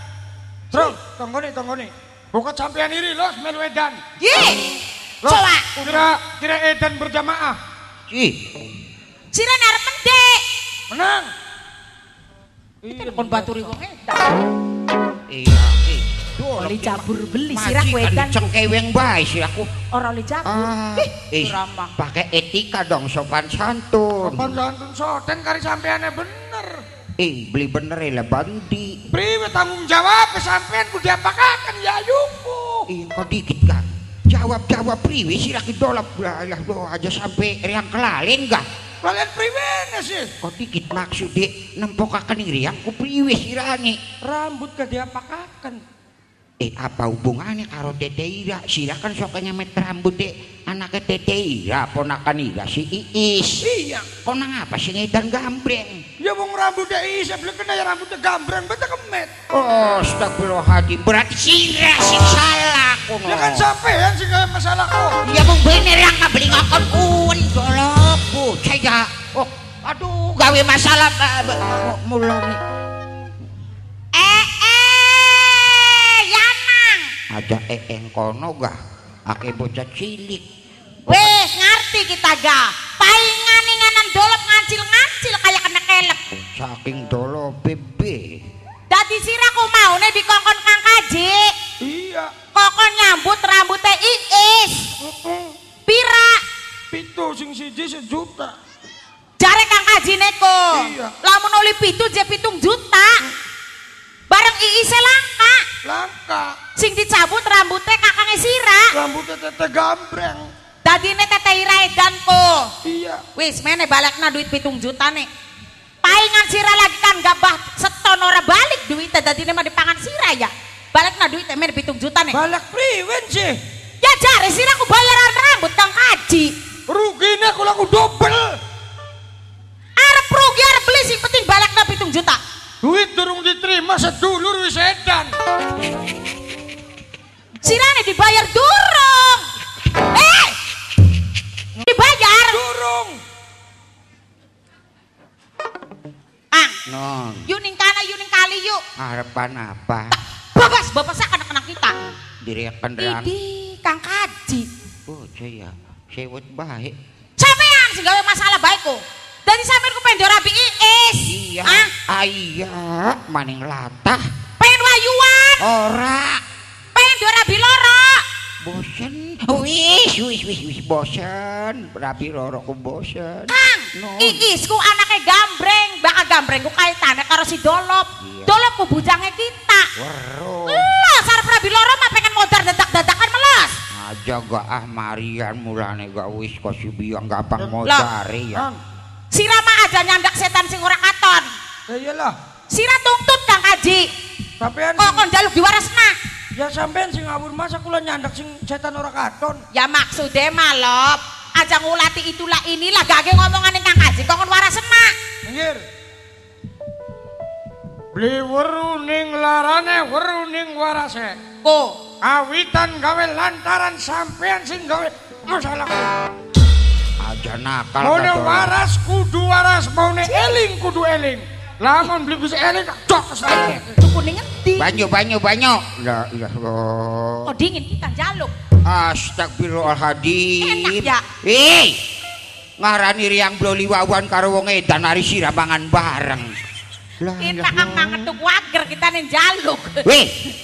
Terus, tonggoni, tonggoni. Bukan sampean iri los melu edan. Ye. Los, Coba, Kira, kira edan berjamaah. Ci. sira arep mendek. Menang. Iki kon baturi wong edan. Iya, Oli jabur beli sira ku Majikan edan. cengkeweng bae siraku. Ora oli jabur. Ah, Ih, eh, pakai etika dong sopan santun. Kapan santun soten kari sampeannya bener. Eh, beli bener ya bandi. Priwe tanggung jawab sampean ku diapakakan ya yuku. Eh, kau dikit kan? Jawab-jawab priwe sih laki dolap lah do aja sampai riang kelalin gak? Kalian priwe sih? Kau dikit maksud dek nempokakan riang ku priwe sirani. Rambut ke diapakakan. Eh apa hubungannya karo Tete Ira? Sira kan sokanya met rambut dek anaknya Tete Ira ponakan Ira si Iis. Iya. Kau nang apa sih ngedan gambreng? Ya wong rambutnya isa belum kena ya rambutnya gambreng betul kemet. Oh, astagfirullahaladzim. Berarti sira sing salah kuno. Ya kan sampean sih kayak masalah kok. Ya mung bener yang ngabeli ngakon kun dolop bu saya oh aduh gawe masalah mulai ada eeng kono gak ake bocah cilik Wes ngerti kita ga. Palingan inganan dolop ngancil-ngancil kayak kena kelep. saking dolop bebe Dadi siraku mau nih dikongkon Kang Kaji. Iya. Kokon nyambut rambutnya Iis. Pira. Pitu sing siji sejuta. Jare Kang Kaji neko. Iya. Lamun oli pitu je pitung juta. Bareng Iis langka. Langka. Sing dicabut rambutnya kakangnya sira. Rambutnya tete gambreng. Dadi ne teteh ira edanku. Iya. Wis mene balekna duit pitung juta nih. Palingan sira lagi kan gabah seton ora balik duitnya dadi ne mah dipangan sira ya. Balekna duitnya mene pitung juta nih. Balak priwen sih. Ya jare sira aku bayaran rambut Kang Kaji. Ruginya kalau aku double. Arep rugi arep beli sing penting balekna pitung juta. Duit durung diterima sedulur wis edan. Sirane dibayar durung. Eh! Dibayar. Durung. Ang, non yuning kana yuning kali yuk. harapan apa Babas, bapak anak-anak kita. diriakan rang Idi, Kang Kaji. oh saya sewet baik Sampean sing gawe masalah baikku. Dari sampean ku pengen rabi iis. iya Ah, ah, iya maning latah pengen wayuan, ora pengen rabi loro. bosen wis wis wis wis bosen rapi roro ku bosen Kang, No. iis ku anaknya gambreng, bakal gambreng ku kaitannya karo si Dolop. Iya. Dolop ku bujangnya kita. Wero Lah, sarep rabi loro mah pengen modar dadak-dadakan melas. aja gak ah Marian mulane gak wis kok si biang gampang Lah. modare ya Ang. Sirama aja nyandak setan sing ora katon. Ya iyalah. Sira tuntut Kang Kaji. Sampean Kok kon jaluk diwarasna. ya sampean sing ngawur masa kula nyandak sing setan ora katon. Ya maksudnya malop. Aja ngulati itulah inilah gage ngomongan yang Kang Kaji kok kon warasna. Minggir. Beli weruning larane weruning warase. Ko, Awitan gawe lantaran sampean sing gawe masalah. Aja nakal Mau ne kata orang. waras kudu waras, mau ne eling kudu eling. Lamun beli bisa eling cok saya. itu kuning ngendi? banyu banyu banyu la ilah Allah Oh dingin kita jaluk. Astagfirullahaladzim Enak ya? Eh ngarani riang bloli wawan karo wong edan ari sira mangan bareng La Kita mangan tuh wager kita nih jaluk. Weh